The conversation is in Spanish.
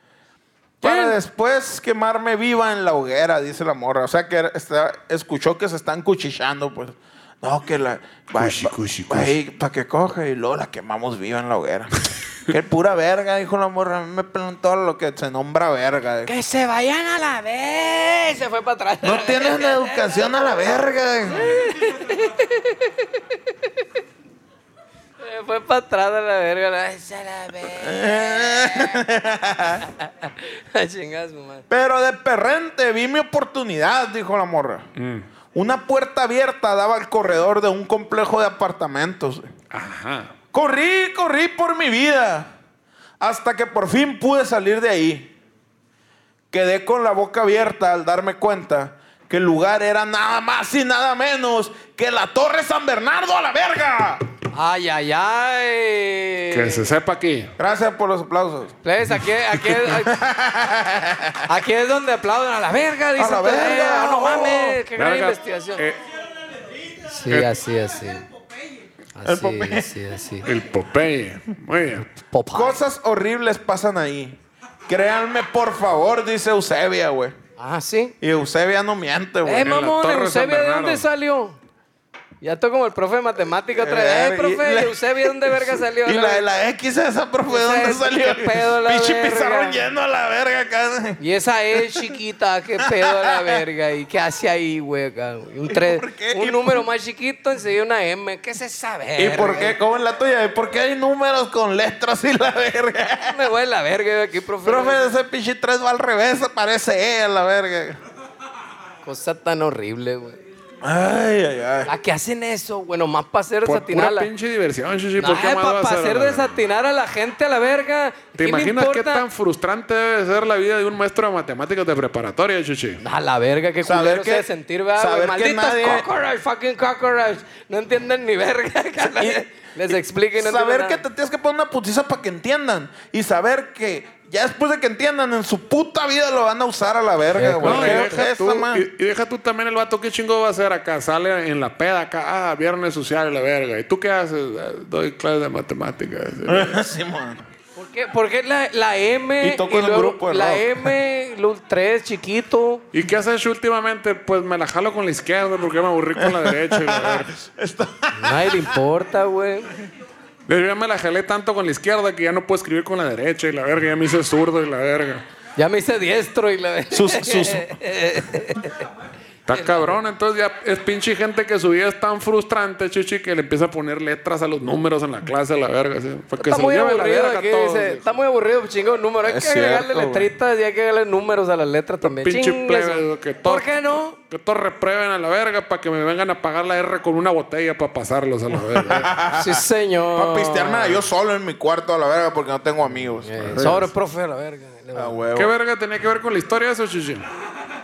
Para después quemarme viva en la hoguera, dice la morra. O sea que era- está- escuchó que se están cuchichando, pues. No, que la. Cuchi, cuchi, cuchi. para que coge y luego la quemamos viva en la hoguera. que pura verga, dijo la morra. A mí me preguntó lo que se nombra verga. dijo. Que se vayan a la vez. Se fue para atrás. No tienes una educación a la verga. dijo. Se fue para atrás a la verga. La vez a la vez. Chingas, mamá. Pero de perrente vi mi oportunidad, dijo la morra. Una puerta abierta daba al corredor de un complejo de apartamentos. Ajá. Corrí, corrí por mi vida. Hasta que por fin pude salir de ahí. Quedé con la boca abierta al darme cuenta que el lugar era nada más y nada menos que la Torre San Bernardo a la verga. Ay, ay, ay. Que se sepa aquí. Gracias por los aplausos. Plebes, Pues, aquí, aquí, aquí, aquí es donde aplauden a la verga, dicen. la pues, verga, eh, no oh. mames, qué gran Verga, investigación. eh, sí, así, así. Así, Popeye. así, así. el Popeye. Muy bien. Popeye. Cosas horribles pasan ahí. Créanme, por favor, dice Eusebia, güey. Ah, sí. Y Eusebia no miente, güey. Eh, la mamón, Torre San Eusebia, ¿de Bernardo. dónde salió? Ya estoy como el profe de matemática otra Verga, vez. Ay, y la- profe, Eusebio, ¿dónde verga salió? Y la de verga? la X esa, profe, ¿de dónde Esa, salió? qué pedo, la Pinche verga. pizarrón lleno a la verga acá. Y esa es chiquita, qué pedo a la verga. ¿Y qué hace ahí, güey? acá, güey? Un, tres, por qué? ¿Y un número más chiquito, enseguida una M. ¿Qué se sabe? ¿Y por qué? ¿Cómo es la tuya? ¿Y por qué hay números con letras y la verga? Me voy a la verga de aquí, profe. Profe, ese pinche 3 va al revés, parece E a la verga. Cosa tan horrible, güey. Ay, ay, ay. ¿A qué hacen eso, güey? Nomás para hacer Por pura desatinar a la... pinche diversión, Shishi. ¿Por qué más va para a ser, hacer la verga? desatinar a la gente a la verga. ¿Te ¿Qué le imaginas qué importa? tan frustrante debe ser la vida de un maestro de matemáticas de preparatoria, Chichi? A la verga, qué Saber culero que- se debe sentir, ¿verdad, güey? saber que Malditos nadie- cockroach, fucking cockroach. No entienden ni verga. Les explico y no saber entienden que nada. te tienes que poner una putiza para que entiendan. Y saber que ya después de que entiendan, en su puta vida lo van a usar a la verga, Sí, güey. No, y ¿Qué deja, es tú, esa, man? y- y deja tú también el vato, ¿qué chingo va a hacer acá? Sale en la peda acá, ah, viernes social, la verga. ¿Y tú qué haces? "Ah, Doy clases de matemáticas. Sí, man. ¿Por qué, por qué la, la M Y toco en un luego grupo de la rock. M, Lul 3, chiquito? ¿Y qué has hecho últimamente? Pues me la jalo con la izquierda porque me aburrí con la derecha. y la verga. Nadie le importa, güey. Yo ya me la jalé tanto con la izquierda que ya no puedo escribir con la derecha y la verga. Ya me hice zurdo y la verga. Ya me hice diestro y la Sus- sus- Está cabrón, entonces ya es pinche gente que su vida es tan frustrante, chichi, que le empieza a poner letras a los números en la clase, a la verga. así, para que Está se lo muy lleve la aburrido verga aquí, a todos. dice. Está muy aburrido, chingo, número. Hay Es que agregarle cierto, güey. letritas y hay que agregarle números a las letras también. pinche Chingue plebe, su- que todo- ¿Por qué no? Que todos reprueben a la verga para que me vengan a pagar la R con una botella para pasarlos a la verga. Sí, señor. Para este pisteármela Ah. yo solo en mi cuarto a la verga porque no tengo amigos. Eh, Sobre, profe, a la verga. Ah, huevo. ¿Qué verga tenía que ver con la historia eso, chichi?